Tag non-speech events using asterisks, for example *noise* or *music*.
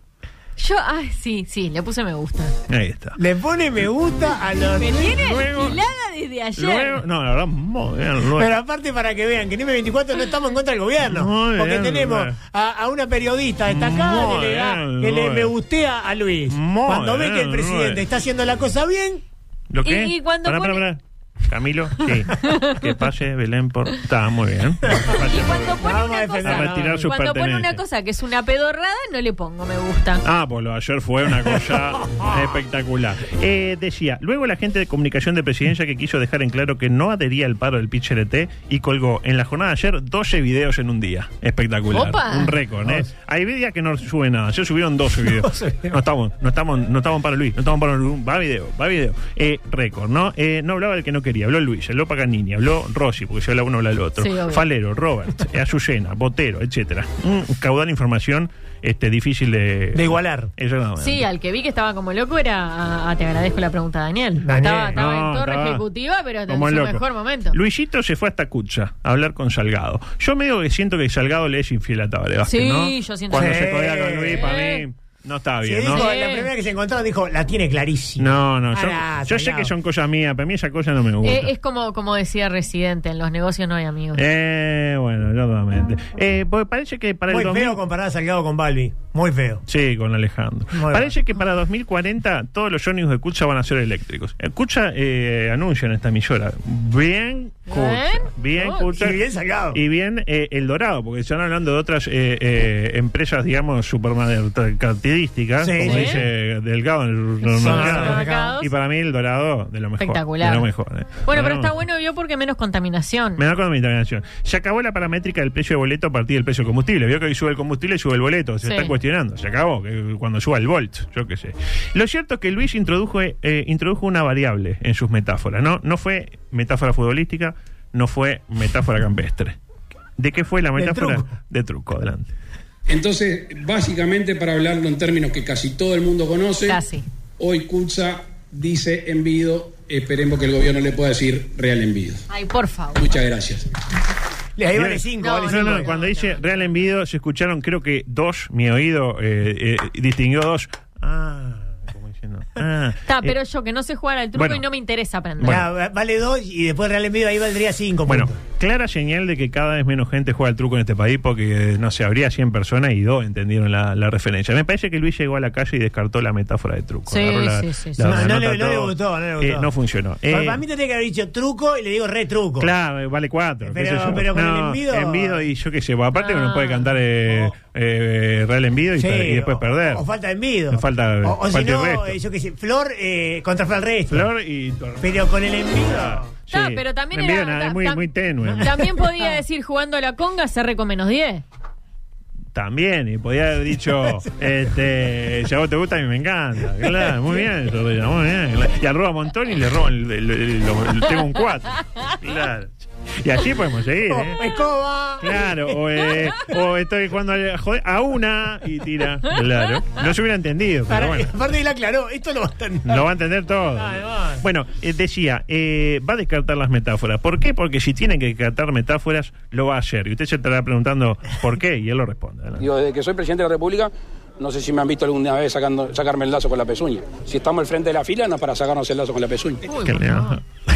Yo, ay, sí, sí, le puse me gusta. Ahí está. Le pone me gusta a los. Me tiene Luego- alquilada desde ayer. Luego, no, la verdad, muy bien. Luis. Pero aparte para que vean que en M24 no estamos en contra del gobierno. Muy porque bien, tenemos Luis. a, a una periodista destacada Muy que le, da- bien, que le Luis. me gustea a Luis. Muy Cuando ve que el bien, presidente Luis. está haciendo la cosa bien, ¿Lo Y- qué? y cuando Pará, pone- pará, pará. Camilo, sí. *laughs* que pase Belén por. Está muy bien. Que pase por- Cuando pone, Vamos a una defender. A retirar cosa, sus cuando pone una pertenencias. cosa que es una pedorrada, no le pongo me gusta. Ah, pues lo de ayer fue una *laughs* cosa espectacular. Eh, decía, luego la gente de comunicación de presidencia que quiso dejar en claro que no adhería al paro del PIT-CRT y colgó en la jornada de ayer 12 videos en un día. Espectacular. Opa. Un récord, ¿eh? Hay días que no suben nada. Ayer subieron 12 videos. No estamos, no estamos, no estamos para Luis, no estamos para Luis. Va video, va video. Eh, récord, ¿no? Eh, no hablaba el que no quería. Habló Luis, habló Paganini, habló Rossi, porque si habla uno habla el otro. Sí, obvio. Falero, *laughs* Robert, eh, Azucena, Botero, etcétera. Un caudal de información este, difícil de, de igualar. Exactamente. Sí, al que vi que estaba como loco era a, a- te agradezco la pregunta, Daniel. Daniel, estaba estaba No, en torre estaba ejecutiva, pero en como su loco. mejor momento. Luisito se fue hasta Cucha a hablar con Salgado. Yo medio que siento que Salgado le es infiel a Tabaré Vázquez, Sí, ¿no? yo siento Cuando Sí. se codea con Luis, para mí, no está Sí, bien, ¿no? dijo, Sí. La primera que se encontraron dijo, la tiene clarísima. No, no, yo, Pará, yo sé Salgado. que son cosas mías, para mí esa cosa no me gusta. Eh, es como, como decía Residente, en los negocios no hay amigos. Eh, bueno, totalmente. Eh, porque parece que para Muy el 2000... feo comparar a Salgado con Balbi. Muy feo. Sí, con Alejandro. Muy Parece que para 2040 todos los ómnibus de Cucha van a ser eléctricos. Eh, Cucha eh, anuncia en esta emisora. Bien Cucha. Bien. Bien Oh. Cucha. Y bien Salgado. Y bien eh, El Dorado, porque están hablando de otras eh, eh, empresas, digamos, supermercadísticas, Sí. como Sí. dice Delgado en el supermercado. Supermercados. Y para mí El Dorado, de lo mejor. Espectacular. De lo mejor. eh. Bueno, pero No, está bueno, vio, porque menos contaminación. me da con mi intervención. Se acabó la paramétrica del precio de boleto a partir del precio del combustible. Vio que hoy sube el combustible y sube el boleto. Se Sí. está cuestionando. Se acabó. que Cuando suba el volt, yo qué sé. Lo cierto es que Luis introdujo, eh, eh, introdujo una variable en sus metáforas. No, no fue metáfora futbolística, no fue metáfora campestre. ¿De qué fue la Del metáfora? truco. De truco, adelante. Entonces, básicamente, para hablarlo en términos que casi todo el mundo conoce, Casi. hoy Kutza dice envido, esperemos que el gobierno le pueda decir real envido. Ay, por favor. Muchas gracias. Ahí Mira, vale 5, no, vale No, 5. no, cuando dice Real Envido se escucharon creo que dos, mi oído eh, eh, distinguió dos. Ah, como diciendo. Ah, Está, Eh, pero yo que no sé jugar al truco bueno. y no me interesa aprender. Ya, va- vale 2 y después Real Envido ahí valdría 5. Bueno, clara señal de que cada vez menos gente juega al truco en este país porque, eh, no sé, habría 100 personas y dos entendieron la, la referencia. Me parece que Luis llegó a la calle y descartó la metáfora de truco. Sí, Agarró la- sí, sí, sí. la- No, la no nota le- no le todo. gustó, no le Eh, gustó. no funcionó. Eh, Para mí tendría que haber dicho truco y le digo re truco. Claro, eh, vale cuatro. qué Pero- sé yo. pero con el No, envido- envido y yo qué sé. pues, Aparte, Ah. uno puede cantar eh, Oh. eh, Real Envido y, Sí, per- y después o- perder. O, falta de envido. Falta- o, o si falta el no, resto. eh, yo qué sé, Flor eh, contra Flor Resto. Flor y. Pero con el Oh, envido. Sí, Está, pero también envido era, nada, es ta- muy, tam- muy tenue. *laughs* También podía decir jugando a la conga cerré con menos 10. También, y podía haber dicho, este, si a vos te gusta, a mí me encanta. Claro, muy bien, Zorrilla, muy bien. claro. Y arroba Montoni y le roban, el- el- el- lo- lo- tengo un 4. Claro. Y así podemos seguir, ¿eh? O Escoba. Claro, o, eh, o estoy jugando a, joder, a una y tira. Claro. No se hubiera entendido, pero *laughs* Para- bueno. Aparte él aclaró, esto lo va a tener. Lo va a entender todo. Además. Bueno, eh, decía, eh, va a descartar las metáforas. ¿Por qué? Porque si tiene que descartar metáforas, lo va a hacer. Y usted se estará preguntando por qué, y él lo responde. adelante. Digo, desde que soy presidente de la República, no sé si me han visto alguna vez sacando, sacarme el lazo con la pezuña. Si estamos al frente de la fila, no es para sacarnos el lazo con la pezuña. Que le-